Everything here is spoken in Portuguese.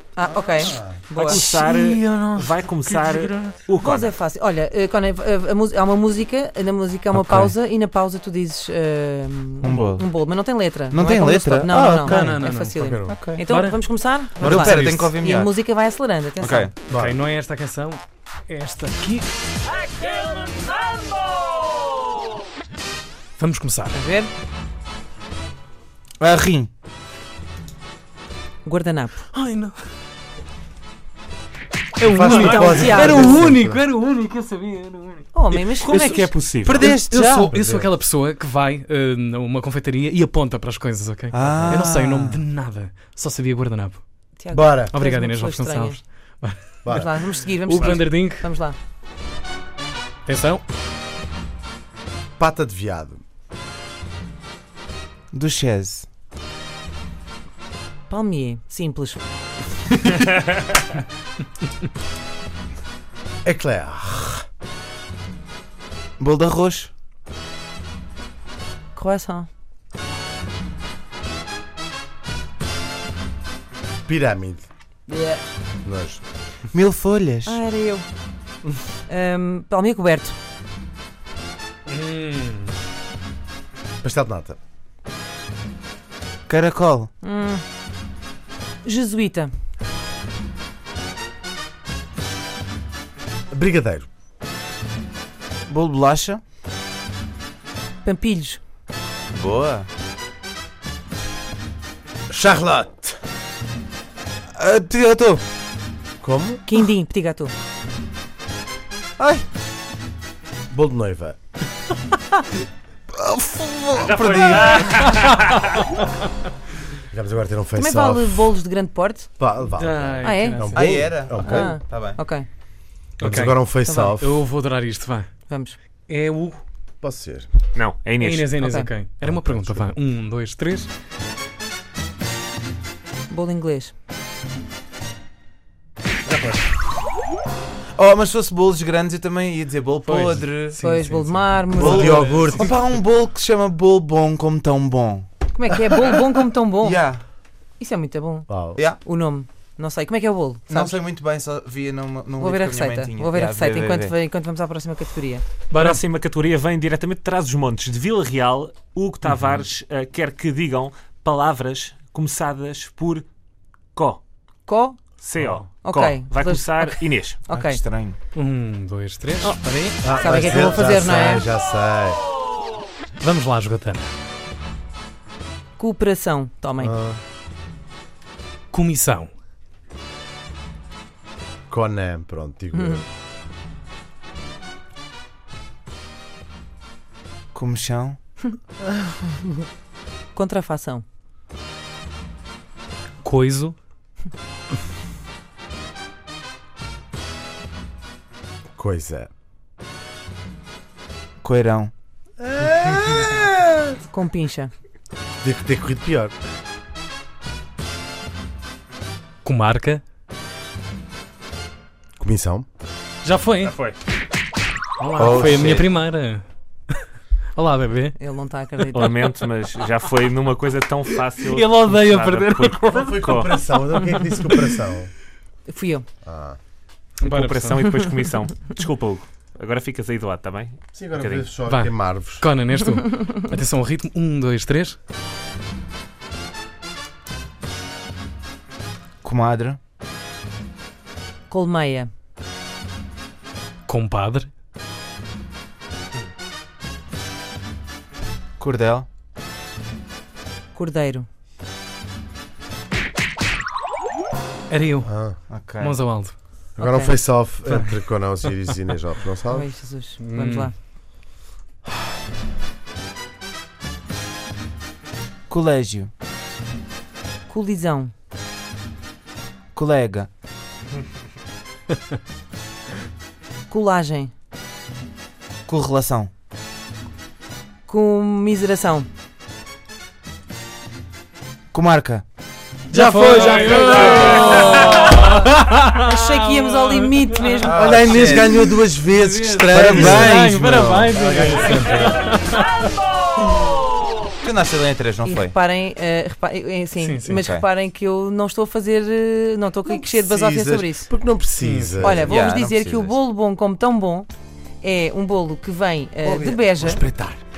Ah, ok. Boa. Vai começar, vai começar o Boas Conan. é fácil. Olha, eh, Conan, eh, a mu- há uma música, na música há uma Ok. pausa e na pausa tu dizes eh, um, Um bolo. bolo, mas não tem letra. Não é tem como no letra? stop. Não, Ah, não, não, ok. não, Não, não, É não, facílio. Ok. Então Bora. vamos começar? Vamos Agora eu lá. espero, tenho que ouvir E a melhor. música vai acelerando, atenção. Ok. Bora. Ok, não é esta a canção, é esta aqui. Aquele mambo. Vamos começar. A ver? Ah, rim. Guardanapo. Ai não. É um o Faz único. propósito. Era o Sempre. único, era o único, eu sabia, era o único. Oh, homem, mas Como é que é possível? Perdeste Eu já. sou, eu sou aquela pessoa que vai eh, numa confeitaria e aponta para as coisas, ok? Ah. Eu não sei o nome de nada, só sabia guardanapo. Tiago, Bora, Obrigado, uma Inês pessoa Lopes Gonçalves. Vamos bora. lá, vamos seguir, vamos O seguir. Branderdink, Vamos lá. atenção. Pata de viado. Do Chese. Palmier, simples. Eclair. Bolo de arroz. Croissant, Pirâmide. Nós. Mil folhas. Ah, era eu. Ahm, Palmia coberto. Pastel de nata. Caracol. Hum. Jesuíta. Brigadeiro. Bolo de bolacha. Pampilhos. Boa. Charlotte. Ah, eu estou. Como? Quindim, petit gâteau. Ai. Bolo de noiva. Já foi. Vamos agora ter um Também face-off. vale bolos de grande porte? Va- vale. Ah, é? que É um não sei. bolo. Ah, era? É um Ok. bolo. Tá bem. Ok, Vamos Ok. Tá agora a um face-off. Eu vou adorar isto, vá. vamos. É o. Posso ser. Não, é É Inês. Inês, é Inês, Ok. ok. Era uma pergunta, vá. Um, dois, três. Bolo inglês. Oh, mas se fosse bolos grandes eu também ia dizer bolo Pois. podre. Sim, Pois, sim, bolo de sim. mármore. Bolo de iogurte. Opa, há um bolo que se chama bolo bom como tão bom. Como é que é? Bolo bom como tão bom. Yeah. Isso é muito bom. Uau. Yeah. O nome. Não sei. Como é que é o bolo? Não Sabes? sei muito bem, só via numa, num Vou ver a livro que minha mãe receita. tinha. Vou ver a Yeah, receita vê, vê, enquanto, vê. enquanto vamos à próxima categoria. A Bora. próxima categoria vem diretamente de trás dos montes, de Vila Real. Uhum. Hugo Tavares eh, quer que digam palavras começadas por CO. Co? C-O. Oh. Ok. CO. Vai Dois- começar Inês. Ah, que Ok. estranho. Um, dois, três. Ah, Sabe o que é que já eu vou fazer, sei, não é? Já sei. Vamos lá, esgotando. Cooperação. Tomem. Ah. Comissão. Conan, pronto, digo eu. Como chão. Contrafação. Coiso. Coisa. Coeirão. Com pincha. Devo ter corrido pior. Comarca. Comissão. Já foi. Já foi. Olá, Oh, foi a shit. minha primeira. Olá, bebê. Ele não está a acreditar. Lamento, mas já foi numa coisa tão fácil. Ele odeia começada perder. por Não foi Co. cooperação. Então quem é que disse cooperação? Fui eu. Ah. Cooperação e depois comissão. Desculpa, Hugo. Agora ficas aí do lado, está bem? Sim, agora Um bocadinho. vejo só Vá. queimar-vos. Conan, és tu. Atenção ao ritmo. Um, dois, três. Comadre. Colmeia. Compadre. Cordel. Cordeiro. Era eu. Ah. Ok. Mãos ao alto. Agora Ok. é. um face-off entre Conan Osiris e Inês Lopes, Oh. não Ai, sabe? Jesus. Hum. Vamos lá. Colégio. Colisão. Colega. Colagem. Correlação. Comiseração. Comarca. Já foi, já Oh, Achei que íamos ao limite mesmo. Olha, a Inês ganhou duas vezes. Que estranho. Parabéns, Parabéns. parabéns. Que nasceu em três, não E foi? reparem, eh, reparem- eh, sim, Sim, sim, mas ok. reparem que eu não estou a fazer, eh, não estou aqui cheio de basófia precisas, sobre isso. Porque não precisa. Olha, vou-vos yeah, não dizer que o precisas. bolo bom como tão bom é um bolo que vem eh, de Beja, Espreitar.